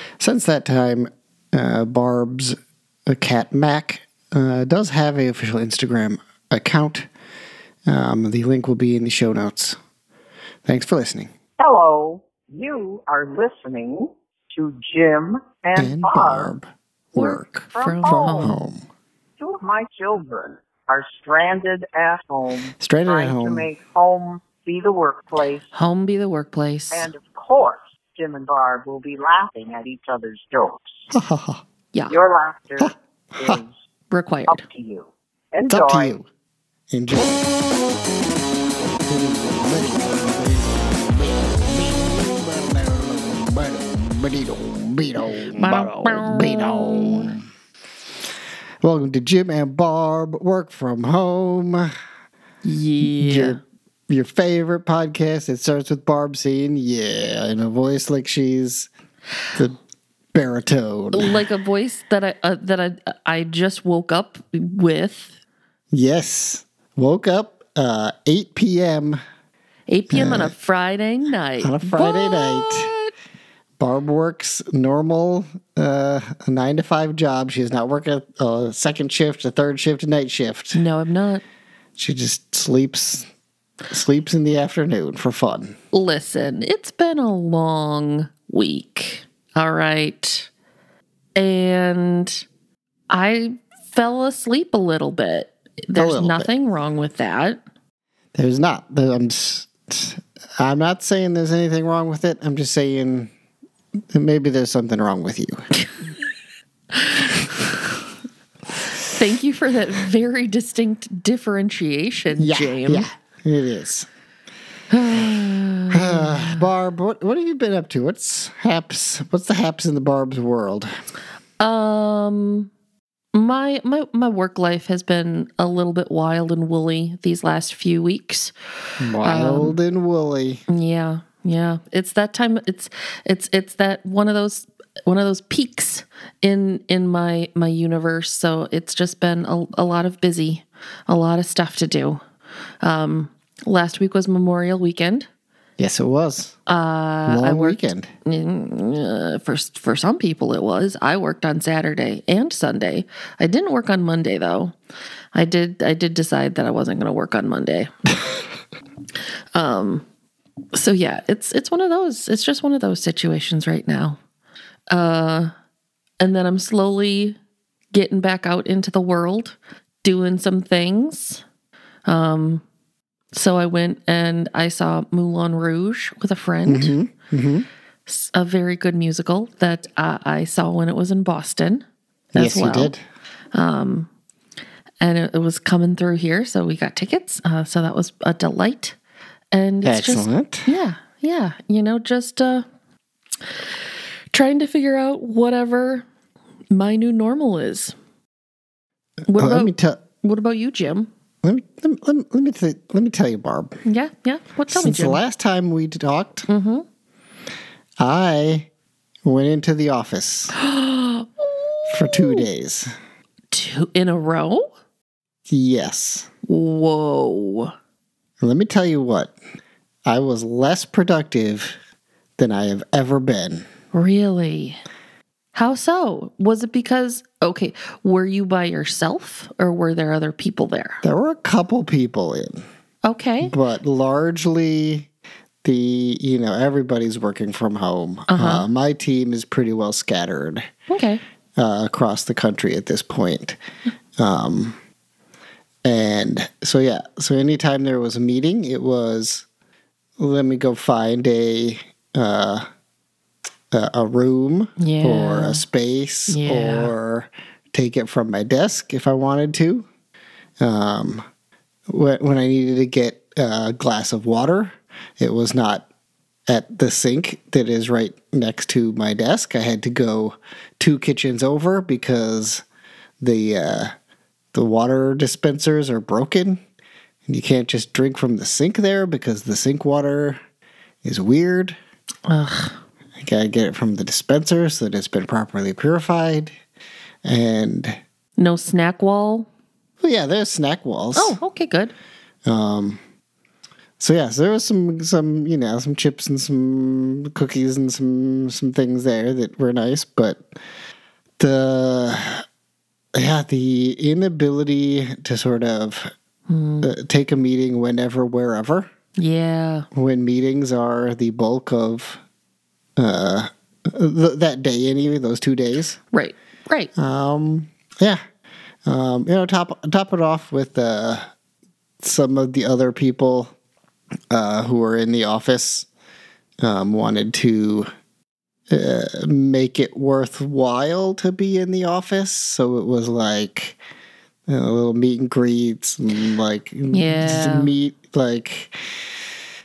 since that time, uh, Barb's uh, cat Mac uh, does have a official Instagram account. Um, the link will be in the show notes. Thanks for listening. Hello, you are listening to Jim and, And Barb. Barb work from from home. home. Two of my children are stranded at home, Stranded trying at to home. make home be the workplace. Home be the workplace. And of course, Jim and Barb will be laughing at each other's jokes. yeah, Your laughter is required. up to you. It's Enjoy. up to you. Enjoy. Welcome to Jim and Barb Work from Home. Yeah. Your, your favorite podcast. It starts with Barb saying, yeah, in a voice like she's the baritone. Like a voice that I uh, that I I just woke up with. Yes. Woke up uh, 8 p.m. 8 p.m. on a Friday night. on a Friday night. Barb works normal uh, nine to five job. She not work a, a second shift, a third shift, a night shift. No, I'm not. She just sleeps sleeps in the afternoon for fun. Listen, it's been a long week. All right. And I fell asleep a little bit. There's little bit. nothing wrong with that. There's not. I'm, I'm not saying there's anything wrong with it. I'm just saying maybe there's something wrong with you. Thank you for that very distinct differentiation, James. yeah, it is. Uh, Barb, what what have you been up to? What's haps? What's the haps in the Barb's world? Um my my my work life has been a little bit wild and woolly these last few weeks. Wild Um, and woolly. Yeah. Yeah. It's that time it's it's it's that one of those one of those peaks in in my my universe. So it's just been a, a lot of busy, a lot of stuff to do. Um last week was Memorial Weekend. Yes, it was. Uh Long I worked weekend. Uh, for for some people it was. I worked on Saturday and Sunday. I didn't work on Monday though. I did I did decide that I wasn't going to work on Monday. um so yeah, it's it's one of those it's just one of those situations right now. Uh and then I'm slowly getting back out into the world, doing some things. Um so I went and I saw Moulin Rouge with a friend a very good musical that uh, I saw when it was in Boston. As yes, well. you did. and it, it was coming through here, so we got tickets. Uh, so that was a delight. And it's Excellent. just yeah, yeah, you know, just uh, trying to figure out whatever my new normal is. What Uh, about let me tell. what about you, Jim? Let me let me let me, let me, th- let me tell you, Barb. Yeah, yeah. What tell Since me, the last time we talked, mm-hmm. I went into the office for two days. Two in a row. Yes. Whoa. Let me tell you what. I was less productive than I have ever been. Really? How so? Was it because, okay, were you by yourself or were there other people there? There were a couple people in, Okay. but largely the you know everybody's working from home. Uh, my team is pretty well scattered Okay. uh, across the country at this point. Um, and so yeah, so anytime there was a meeting, it was let me go find a uh, a, room or a space Yeah. or take it from my desk if I wanted to. Um, when, when I needed to get a glass of water, it was not at the sink that is right next to my desk. I had to go two kitchens over because the uh, the water dispensers are broken, and you can't just drink from the sink there because the sink water is weird. Ugh. I gotta get it from the dispenser so that it's been properly purified. And No snack wall? well, yeah, there's snack walls. Oh, okay, good. Um, so yeah, so there was some some you know some chips and some cookies and some some things there that were nice, but the yeah the inability to sort of uh, take a meeting whenever wherever Yeah. when meetings are the bulk of uh th- that day anyway those two days Right. Right. um yeah um you know top top it off with uh some of the other people uh who are in the office um wanted to uh, make it worthwhile to be in the office so it was like you know, little meet and greets and like Yeah. meet like